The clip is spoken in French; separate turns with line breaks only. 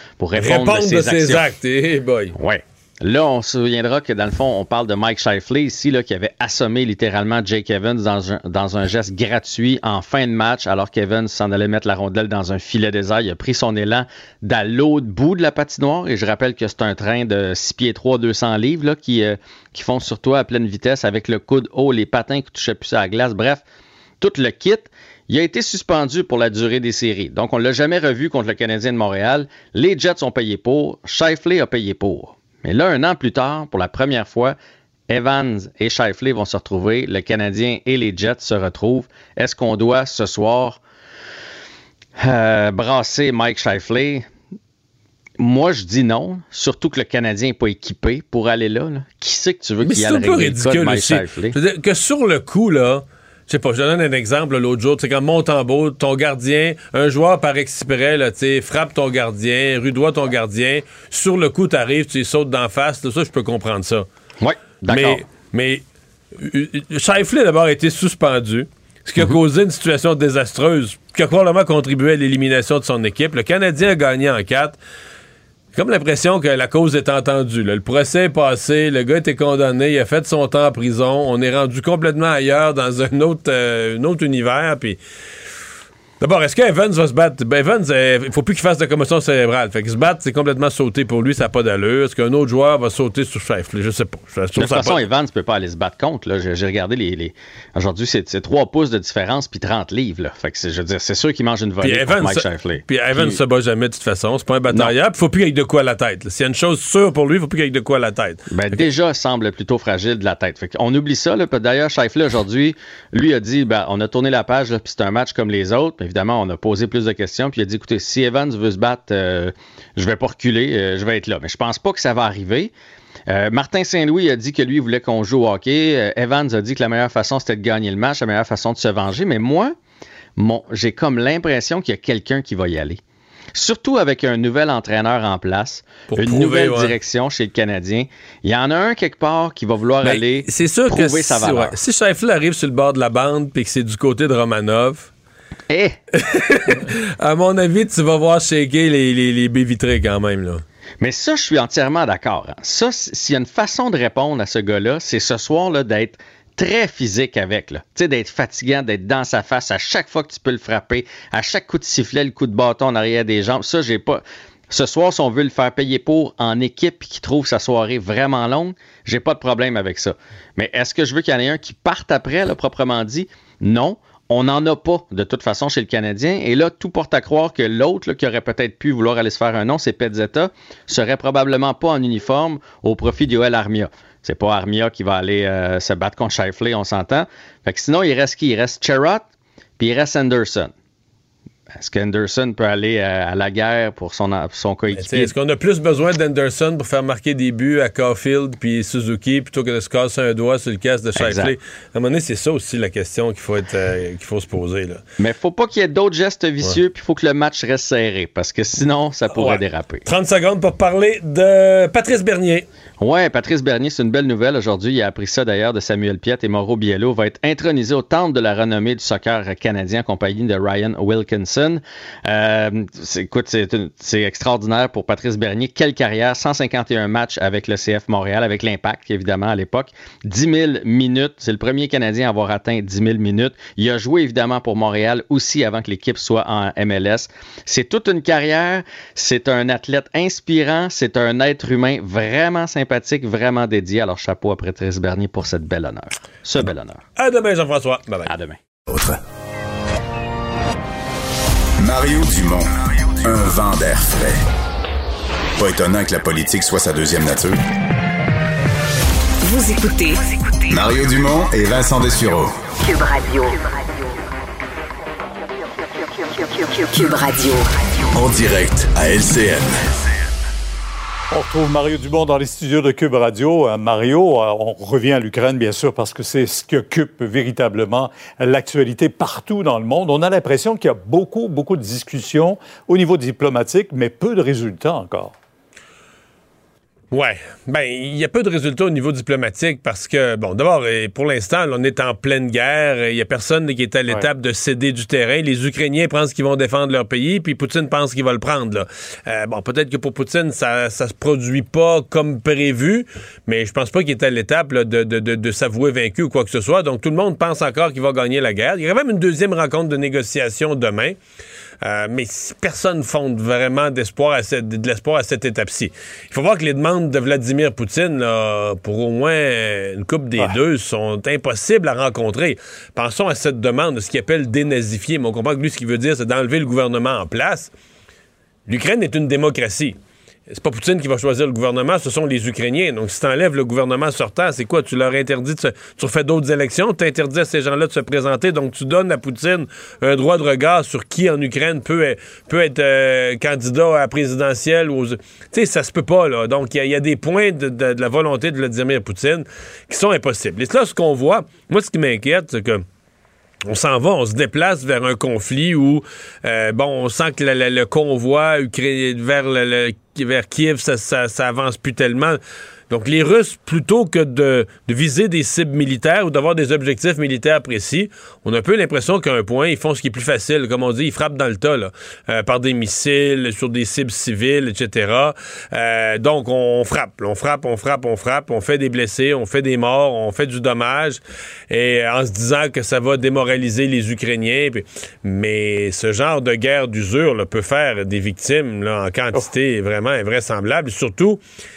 pour répondre,
Répondre
de ses
de ses
actions.
actes, eh boy.
Ouais. Là, on se souviendra que dans le fond, on parle de Mike Shifley ici, là, qui avait assommé littéralement Jake Evans dans un, geste gratuit en fin de match, alors qu'Evans s'en allait mettre la rondelle dans un filet désert. Il a pris son élan dans l'autre bout de la patinoire. Et je rappelle que c'est un train de 6 pieds 3, 200 livres, là, qui, euh, qui font sur toi à pleine vitesse avec le coude haut, les patins qui touchaient plus à la glace. Bref, tout le kit. Il a été suspendu pour la durée des séries. Donc, on ne l'a jamais revu contre le Canadien de Montréal. Les Jets ont payé pour. Shifley a payé pour. Mais là, un an plus tard, pour la première fois, Evans et Shifley vont se retrouver. Le Canadien et les Jets se retrouvent. Est-ce qu'on doit ce soir euh, brasser Mike Shifley? Moi, je dis non. Surtout que le Canadien n'est pas équipé pour aller là. là. Qui c'est que tu veux qu'il
peu
régler le
ridicule
Mike. Shifley?
Que sur le coup, là, je sais pas, je donne un exemple l'autre jour, c'est comme Montembeau, ton gardien, un joueur par exprès, là, tu sais, frappe ton gardien, rudoie ton gardien, sur le coup, t'arrives, tu sautes d'en face, tout ça, je peux comprendre ça.
Oui, d'accord.
Mais, mais Shifley, d'abord, a été suspendu, ce qui a
Mhm.
causé une situation désastreuse, qui a probablement contribué à l'élimination de son équipe. Le Canadien a gagné en 4. Comme l'impression que la cause est entendue. Le procès est passé, le gars été condamné, il a fait son temps en prison, on est rendu complètement ailleurs dans un autre, euh, univers. D'abord, est-ce qu'Evans va se battre? Ben Evans, euh, il faut plus qu'il fasse de commotion cérébrale. Fait que se battre, c'est complètement sauter pour lui, ça n'a pas d'allure. Est-ce qu'un autre joueur va sauter sur Shifley? Je sais pas. Je,
De toute façon,
pas-
Evans ne peut pas aller se battre contre. J'ai regardé les. les- Aujourd'hui, c'est c'est 3 pouces de différence puis 30 livres. là. Fait que c'est- je veux dire, c'est sûr qu'il mange une volée
Evans,
Mike Shifley.
puis Evans se bat jamais de toute façon. C'est pas un batailleur. Puis faut plus qu'il ait de quoi à la tête. S'il y a une chose sûre pour lui, il faut plus qu'il ait de quoi à la tête.
Ben, déjà, semble plutôt fragile de la tête. Fait on oublie ça. D'ailleurs, Shifley, aujourd'hui, lui a dit ben, on a tourné la page, puis c'est un match comme les autres. Évidemment, on a posé plus de questions. Puis il a dit écoutez, si Evans veut se battre, euh, je vais pas reculer, euh, je vais être là. Mais je pense pas que ça va arriver. Euh, Martin Saint-Louis a dit que lui il voulait qu'on joue au hockey. Euh, Evans a dit que la meilleure façon c'était de gagner le match, la meilleure façon de se venger. Mais moi, mon, j'ai comme l'impression qu'il y a quelqu'un qui va y aller. Surtout avec un nouvel entraîneur en place,
Pour
une
prouver,
nouvelle
ouais.
direction chez le Canadien. Il y en a un quelque part qui va vouloir
Ben,
aller
C'est sûr que si,
sa valeur.
ouais, si Shifley arrive sur le bord de la bande puis que c'est du côté de Romanov,
Eh!
à mon avis, tu vas voir shaker les, les, les baies vitrées quand même. Là.
Mais ça, je suis entièrement d'accord. hein. Ça, s'il y a une façon de répondre à ce gars-là, c'est ce soir-là d'être très physique avec, là. Tu sais, d'être fatigant, d'être dans sa face à chaque fois que tu peux le frapper, à chaque coup de sifflet, le coup de bâton en arrière des jambes. Ça, j'ai pas. Ce soir, si on veut le faire payer pour en équipe et qu'il trouve sa soirée vraiment longue, j'ai pas de problème avec ça. Mais est-ce que je veux qu'il y en ait un qui parte après, là, proprement dit? Non. On n'en a pas de toute façon chez le Canadien. Et là, tout porte à croire que l'autre qui aurait peut-être pu vouloir aller se faire un nom, c'est Pezzetta, serait probablement pas en uniforme au profit de Joel Armia. C'est pas Armia qui va aller euh, se battre contre Shifley, on s'entend. Fait que sinon, il reste qui? Il reste Cherrott, puis il reste Anderson. Est-ce qu'Anderson peut aller à la guerre pour son, son
sais,
coéquipier?
Est-ce qu'on a plus besoin d'Anderson pour faire marquer des buts à Caulfield puis Suzuki plutôt que de se casser un doigt sur le casque de Shifley? À un moment donné, c'est ça aussi la question qu'il faut, être, euh, qu'il faut se poser. Là.
Mais faut pas qu'il y ait d'autres gestes vicieux, puis il faut que le match reste serré, parce que sinon, ça pourrait
Ouais.
déraper.
30 secondes pour parler de Patrice Bernier.
Ouais, Patrice Bernier, c'est une belle nouvelle aujourd'hui. Il a appris ça d'ailleurs de Samuel Piet et Mauro Biello va être intronisé au temple de la renommée du soccer canadien en compagnie de Ryan Wilkinson. Euh, c'est- écoute, c'est extraordinaire pour Patrice Bernier. Quelle carrière, 151 matchs avec le CF Montréal, avec l'Impact évidemment à l'époque. 10 000 minutes, c'est le premier Canadien à avoir atteint 10 000 minutes. Il a joué évidemment pour Montréal aussi avant que l'équipe soit en MLS. C'est toute une carrière, c'est un athlète inspirant, c'est un être humain vraiment sympathique, vraiment dédié. Alors chapeau à Patrice Bernier pour cette belle honneur. Ce bel honneur.
À demain, Jean-François. Bye bye.
À demain.
Mario Dumont, un vent d'air frais. Pas étonnant que la politique soit sa deuxième nature.
Vous écoutez
Mario Dumont et Vincent Dessureau.
Cube Radio. Cube Radio.
En direct à LCN.
On retrouve Mario Dumont dans les studios de Cube Radio. Euh, Mario, euh, on revient à l'Ukraine, bien sûr, parce que c'est ce qui occupe véritablement l'actualité partout dans le monde. On a l'impression qu'il y a beaucoup, beaucoup de discussions au niveau diplomatique, mais peu de résultats encore.
Ouais. Ben, il y a peu de résultats au niveau diplomatique parce que, bon, d'abord, euh, pour l'instant, là, on est en pleine guerre. Il y a personne qui est à l'étape de céder du terrain. Les Ukrainiens pensent qu'ils vont défendre leur pays, puis Poutine pense qu'il va le prendre. Là. Euh, bon, peut-être que pour Poutine, ça, ça se produit pas comme prévu, mais je pense pas qu'il est à l'étape de, de, de, de s'avouer vaincu ou quoi que ce soit. Donc, tout le monde pense encore qu'il va gagner la guerre. Il y a quand même une deuxième rencontre de négociation demain. Euh, mais si personne fonde vraiment d'espoir à cette- de l'espoir à cette étape-ci. Il faut voir que les demandes de Vladimir Poutine là, pour au moins une coupe des deux sont impossibles à rencontrer. Pensons à cette demande de ce qu'il appelle dénazifier. Mais on comprend que lui, ce qu'il veut dire, c'est d'enlever le gouvernement en place. L'Ukraine est une démocratie. C'est pas Poutine qui va choisir le gouvernement, ce sont les Ukrainiens. Donc, si tu enlèves le gouvernement sortant, c'est quoi? Tu leur interdis de se... Tu refais d'autres élections, tu interdis à ces gens-là de se présenter, donc tu donnes à Poutine un droit de regard sur qui en Ukraine peut, être- peut être euh, candidat à la présidentielle. aux- Tu sais, ça se peut pas, là. Donc, il y a- des points de, la volonté de Vladimir Poutine qui sont impossibles. Et là ce qu'on voit. Moi, ce qui m'inquiète, c'est que on s'en va, on se déplace vers un conflit où, euh, bon, on sent que le, convoi ukra- vers, vers Kiev, ça, ça, ça avance plus tellement. Donc, les Russes, plutôt que de, de viser des cibles militaires ou d'avoir des objectifs militaires précis, on a un peu l'impression qu'à un point, ils font ce qui est plus facile. Comme on dit, ils frappent dans le tas, là, euh, par des missiles, sur des cibles civiles, etc. Euh, donc, on frappe, on frappe, on frappe, on frappe, on fait des blessés, on fait des morts, on fait du dommage, et en se disant que ça va démoraliser les Ukrainiens. Puis, mais ce genre de guerre d'usure peut faire des victimes là, en quantité vraiment invraisemblable. Surtout,